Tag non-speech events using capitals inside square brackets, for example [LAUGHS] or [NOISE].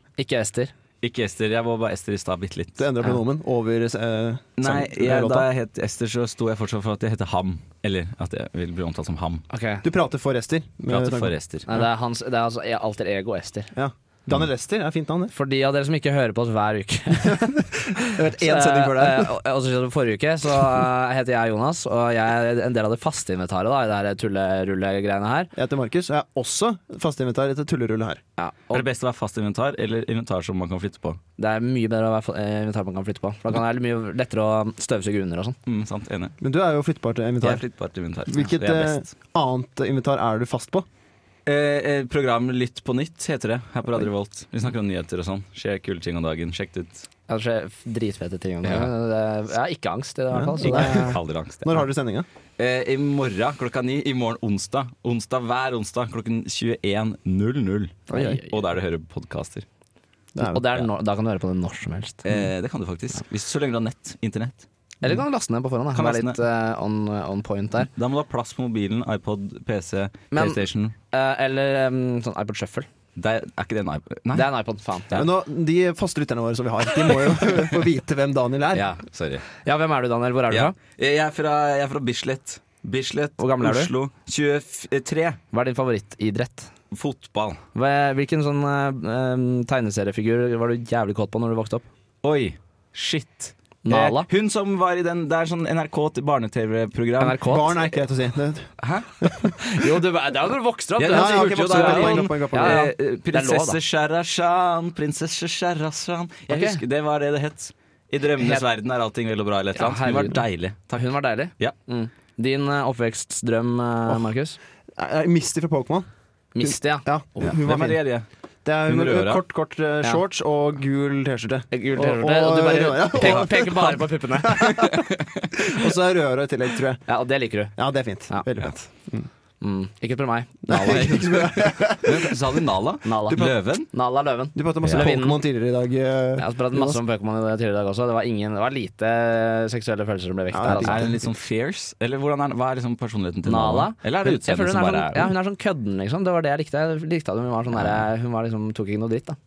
Ikke Ester. Ikke Ester. Jeg var bare Ester i stad, bitte litt. Du endra pronomen over eh, Nei, sang- jeg, da låta. jeg het Ester, så sto jeg fortsatt for at jeg heter Ham. Eller at jeg vil bli omtalt som Ham. Du prater for Ester. med Prater tanke- for Ester. Nei, det er hans det er altså alter ego Ester. Ja. Mm. Daniel Ester er fint navn, det. For de av dere som ikke hører på oss hver uke Én sending for deg. Eh, og- og så skjedde det forrige uke, så eh, heter jeg Jonas, og jeg er en del av det faste inventaret da, i det her tullerullegreiene her. Jeg heter Markus, og jeg er også fasteinvitar etter tullerullet her. Er det best å være fast inventar eller inventar som man kan flytte på? Det er mye bedre å være fa- eh, inventar man kan flytte på. For da kan det være mye lettere å støvsuge under og sånn. Mm, sant, enig. Men du er jo flyttbart Jeg er invitar. flyttbart inventar. Hvilket det er best. eh, annet invitar er du fast på? Eh, eh, program Lytt på nytt heter det her på Radio Revolt. Vi snakker om nyheter og sånn. Skjer kule ting om dagen. Sjekk det ut. Ja, Det skjer f- dritfete ting om Ja. dagen. Det- Jeg har ikke angst i Altså, det, i hvert fall. Så det, Kalder angst. Når har dere sendinga? Eh, I morgen klokka ni. I morgen onsdag. Onsdag hver onsdag klokken 21.00. Oi, oi, oi. Og der du hører podkaster. og det er når- da kan du høre på det når som helst. Eh, det kan du faktisk. Hvis, så lenge du har nett. Internett. Eller kan du laste ned på forhånd. Da. Kan Kan være laste litt eh, on, on point der. Da må du ha plass på mobilen, iPod, PC, Men- PlayStation. Eh, eller em, sånn iPod Shuffle. Det er, er ikke det en iPod? Nei. Det er en iPod, faen. Ja. Men nå, De faste lytterne våre som vi har, de må [LAUGHS] jo få vite hvem Daniel er. Ja, sorry. Ja, hvem er du, Daniel? Hvor er du Ja. Eh, fra? Jeg, er fra, jeg er fra Bislett. Bislett, Hvor gammel er du? Oslo. 23. Hva er din favorittidrett? Fotball. Hva- Hvilken sånn eh, em, tegneseriefigur var du jævlig kåt på når du vokste opp? Oi, shit. Nala? Eh, hun som var i den Det er sånn NRK til barne-TV-program. NRK? Barn er ikke greit å si. Det, Jo, det er jo når du vokser opp. Ja, det ja, er jo ok, kult, vokser det er opp, jo- ja, poeng, poeng, poeng. Ja, ja. Eh, eh, Det er lov, da. prinsesse Sharashan, prinsesse Sharashan. Jeg Ok. husker Det var det det het. I drømmenes Het- verden er allting vel og bra eller et Ja, eller annet. Hun var deilig. Takk. altså. Hun var deilig. Ja. Mm. Din eh, oppvekstdrøm, eh, Markus? Eh, Misty fra Pokémon. Misty, ja. Ja, hun var Hvem er fin. det? Elie? Det er hun Hun med røra. kort, kort eh, Ja. shorts og gul T-skjorte. Gul Og- T-skjorte. Og, og- du ja, bare og- peker, peker bare på puppene. Og så er rødhåra i tillegg, tror jeg. Ja, Og det liker du. Ja, det er fint. Ja. Veldig fint. Mm. Ikke spør meg. [LAUGHS] [LAUGHS] Men Sa du Nala? Nala. Løven? Nala Løven. Du pratet masse Ja. Pokémon tidligere i dag. eh, Jeg har pratet masse om Pokémon i det tidligere i dag også. Det var, ingen, det var lite seksuelle følelser som ble vekt Ja, her. det Altså. Er hun litt sånn fierce? Eller hvordan er, hva er liksom personligheten til Nala? Nala. Eller er det Hun- jeg føler utseendet som hun bare sånn, er Ja, hun er sånn kødden, liksom. Det var det jeg likte. Jeg likte at hun var sånn der, Hun var liksom, tok ikke noe dritt, da.